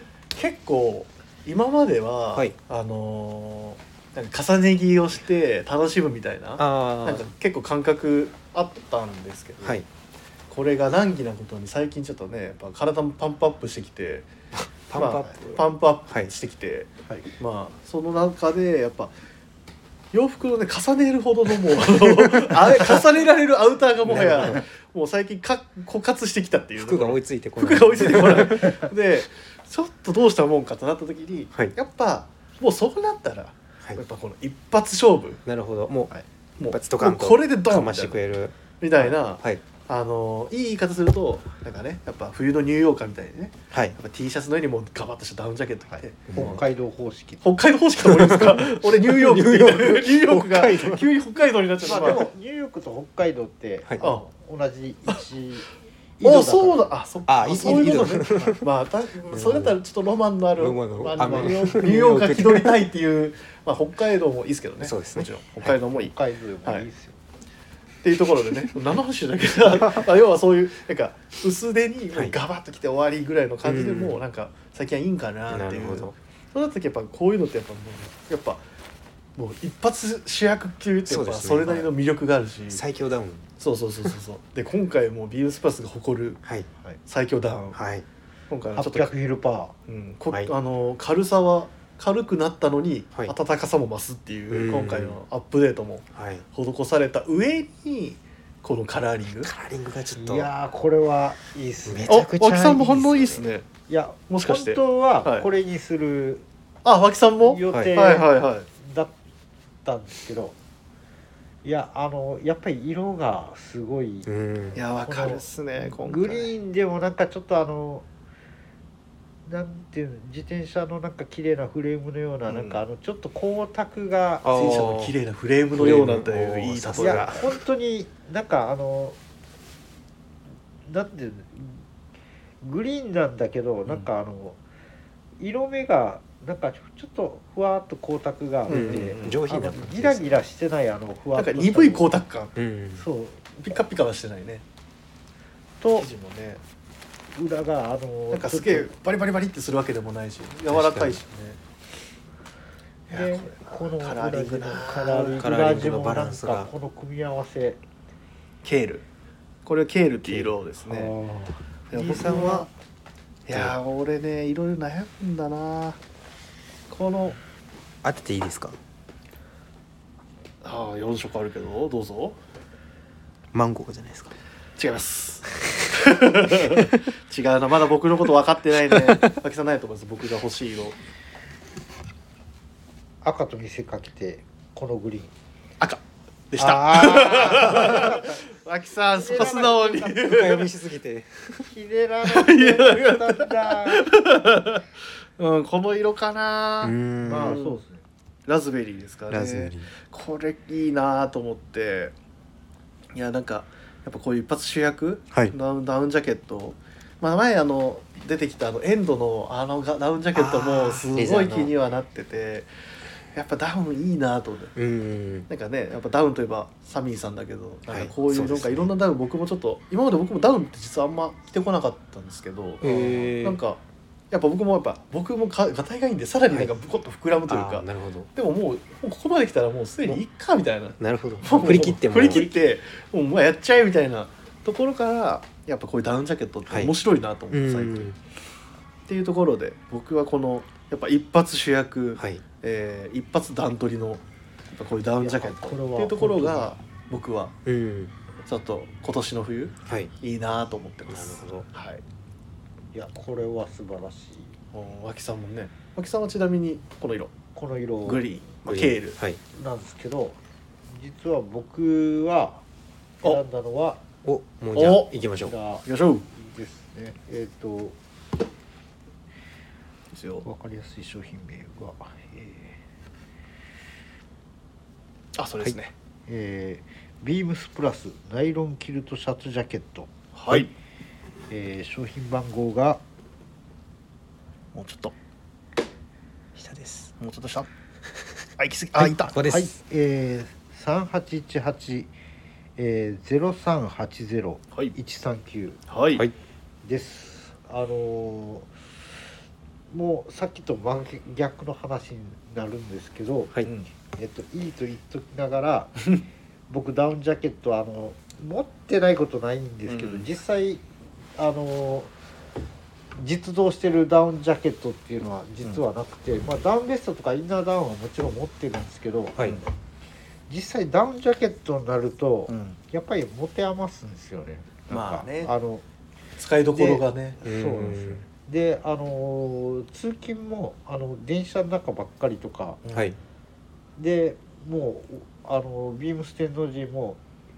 結構今までは、はいあのーなんか重ね着をして楽しむみたいなあなんか結構感覚あったんですけど、はいこれが難儀なことに最近ちょっとねやっぱ体もパンプアップしてきてパンプアップ、まあパンプアはップいしてきて、はいまあその中でやっぱ洋服のね重ねるほどの もうあれ重ねられるアウターがもはなるやもう最近か枯渇してきたっていう服が追いいついてこない服が追いついてこないでちょっとどうしたもんかとなった時に、はいやっぱもうそうなったら、はいやっぱこの一発勝負なるほどもうはいもう一発ドカンもうとこれでドかンまみしたていくなれるみたいなはいあのいい言い方するとなんかねやっぱ冬のニューヨーカーみたいにねはいやっぱ T シャツの上にもうガバッとしたダウンジャケット着て、北海道方式北海道方式と思いますか 俺ニューヨークって言ってるニューヨークが北海道急に北海道になっちゃっまた、あでもニューヨークと北海道って、はいあの同じ位置あそうだあそっかあいいそういうことねまあたそれだったらちょっとロマンのあるロマンのまああのニューヨークニューヨークが気取りたいっていう、まあ、北海道もいいですけどねそうですねもちろん北海道もいい、北海道でもいいですよ、っていうところで ね何の話だっけど、まあ、要はそういうなんか薄手にもうガバッときて終わりぐらいの感じでうんもうなんか最近はいいんかななってるいう、ほそうどなった時やっぱこういうのってやっぱもうやっぱもう一発主役級ってやっぱそそうでれすねなりの魅力があるし最強ダウンそうそうそうそうそうで今回もうビームスプラスが誇るはい最強ダウン、はい今回はちょっと800ヒルパうんこはいあの軽さは軽くなったのにはい暖かさも増すっていう、うん今回のアップデートもはい施された上にこのカラーリングカラーリングがちょっーといやーこれはいいっすめねちゃくちゃいいあ脇さんも反応いいですねいやもしかして本当ははいこれにするあ脇さんも予はい定はいはいはいだったんですけど、いやあのやっぱり色がすごい、うんいやわかるっすね今回グリーンでもなんかちょっとあのなんていうの自転車のなんか綺麗なフレームのような、うんなんかあのちょっと光沢があー自転車の綺麗なフレームのようなというフレいいーム例えさがすいがや本当になんかあのなんていうのグリーンなんだけどんなんかあの、色目がなんかちょっとふわっと光沢があって、うんうんうん上あ品なの感ギじラですギラしてないあのふわっなんとかした鈍い光沢感うんそうピカピカはしてないねと生地もね裏があのなんかすげちょえっバリバリバリってするわけでもないし柔らかいしとねいやでこれこのカラーリングなカラーリングカラーリングののババラランンススががこの組み合わせケールこれはケールっていう色ですねあーお子さんはいやー俺ねいろいろ悩むんだなこの当てていいですかああ4色あるけどどうぞマンゴーじゃないですか違います 違うなまだ僕のこと分かってない ね秋さんないと思います僕が欲しい色赤と見せかけてこのグリーン赤ででしたた秋さんそう素直にいや深読みしすぎてひねらなかったんだうんこの色かな、んまあそうですねラズベリーですかねラズベリーこれいいなと思っていやなんかやっぱこういう一発主役、はいダウンダウンジャケット、まあ、前あの出てきたあのエンドのあのがダウンジャケットあもーすレザごいーの気にはなっててやっぱダウンいいなと思って。うんなんかねやっぱダウンといえばサミーさんだけどなんかはいこういうそうなですねんかいろんなダウン僕もちょっと今まで僕もダウンって実はあんま着てこなかったんですけどへーなんかやっぱ僕もやっぱ僕もかがたいがいいんでさらになんかブコッと膨らむというあかーなるほどでももうもうここまで来たらもうすでにいっかみたいななるほどもう振り切っても振り切ってもうもうやっちゃえみたいなところからやっぱこういうダウンジャケットって面白いなと思うって、最近んっていうところで僕はこのやっぱ一発主役、はいえー一発段取りのやっぱこういうダウンジャケットいやこれはっていうところが僕はうんちょっと今年の冬はいいいなと思ってまなるすほ。どはい。いやこれは素晴らしいもう脇さんもね、脇さんはちなみにこの色この色グリーン、まあ、グリケール。はいなんですけど実は僕は選んだのはおもうじゃあお行きましょこうちらよいしょ。ですねえっ、とですよ。わかりやすい商品名がえあ、それですね。ーえービームスプラスナイロンキルトシャツジャケット、はい。えー商品番号がもうちょっと、下ですもうちょっと した。あ、行き過ぎ。あ、いた。ここです、はい、えー、3818えー、はい。 0380-139はい。はいです。あのーもうさっきと真逆の話になるんですけど、はいうんえっと、いいと言っときながら 僕ダウンジャケットあの持ってないことないんですけど、うん実際あの実動してるダウンジャケットっていうのは実はなくて、まあ、ダウンベストとかインナーダウンはもちろん持ってるんですけど、はい実際ダウンジャケットになると、うんやっぱり持て余すんですよね。なんかまあねあの使いどころがね。そうなんですよであのー通勤もあの電車の中ばっかりとかうんはい。でもうあのビームス天王寺も